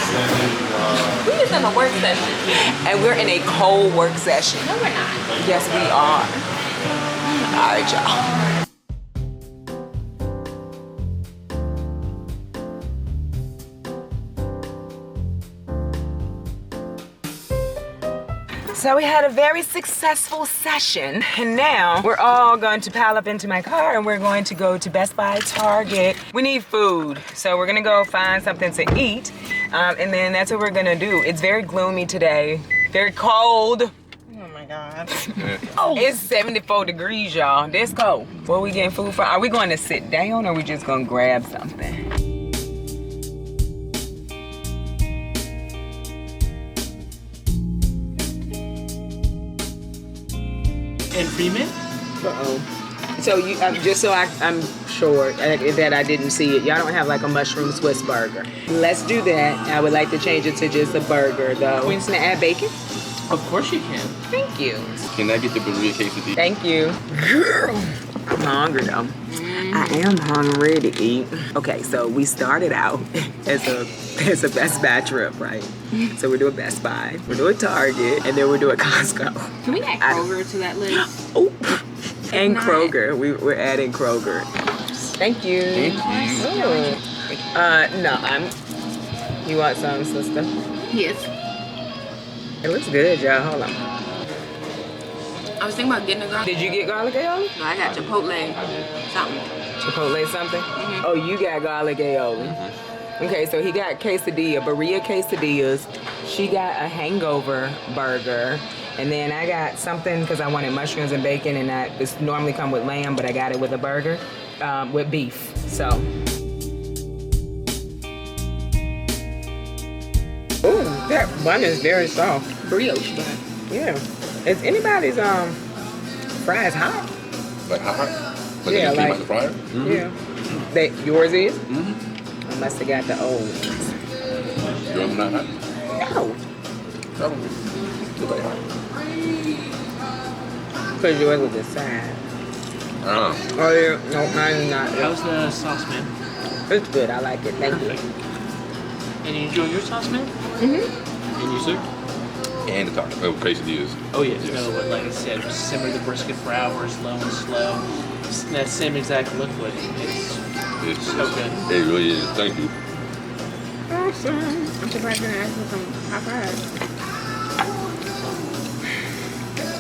We just in a work session. And we're in a cold work session. No, we're not. Yes, we are. All right, y'all. So we had a very successful session, and now we're all going to pile up into my car and we're going to go to Best Buy, Target. We need food, so we're gonna go find something to eat, um, and then that's what we're gonna do. It's very gloomy today, very cold. Oh my god. Oh. It's 74 degrees, y'all. That's cold. Where we getting food from? Are we going to sit down or we just going to grab something? And Freeman? Uh-oh. So you, um, just so I, I'm sure uh, that I didn't see it, y'all don't have like a mushroom Swiss burger. Let's do that. I would like to change it to just a burger, though. We just gonna add bacon. Of course you can. Thank you. Can I get the burrito quesadilla? Thank you. Girl. I'm hungry though. I am hungry to eat. Okay, so we started out as a as a Best Buy trip, right? So we're doing Best Buy, we're doing Target, and then we're doing Costco. Can we add Kroger to that list? Oh, and Not- Kroger. We, we're adding Kroger. Thank you. Uh, no, I'm. You want some, sister? Yes. It looks good, y'all. Hold on. I was thinking about getting a garlic. Did you get garlic aioli? No, I got Chipotle. Something. Chipotle something? Oh, you got garlic aioli. Okay, so he got quesadilla, burrito quesadillas. She got a hangover burger. And then I got something because I wanted mushrooms and bacon, and I it's normally come with lamb, but I got it with a burger, um, with beef. So. Ooh, that bun is very soft. Brioche bun. Yeah. Is anybody's um fries hot? Like hot hot? Like Yeah, yeah, like- like, the fryer? Yeah. That yours is? Mm-hmm. I must have got the old ones. You're not hot? No. Probably. Look like hot. Because yours was the side. Uh, Oh, yeah. No, mine's not. How's the sauce, man? It's good. I like it. Thank you. And you enjoy your sauce, man? Mm-hmm. And you, sir? and the taco. Oh, quesadillas. Oh, yeah. Yes. No, but like I said, simmer the brisket for hours, low and slow. It's that same exact liquid. It's, It's, Hmm. Okay. It really is. Thank you. Awesome. I'm surprised you didn't ask for some hot fries.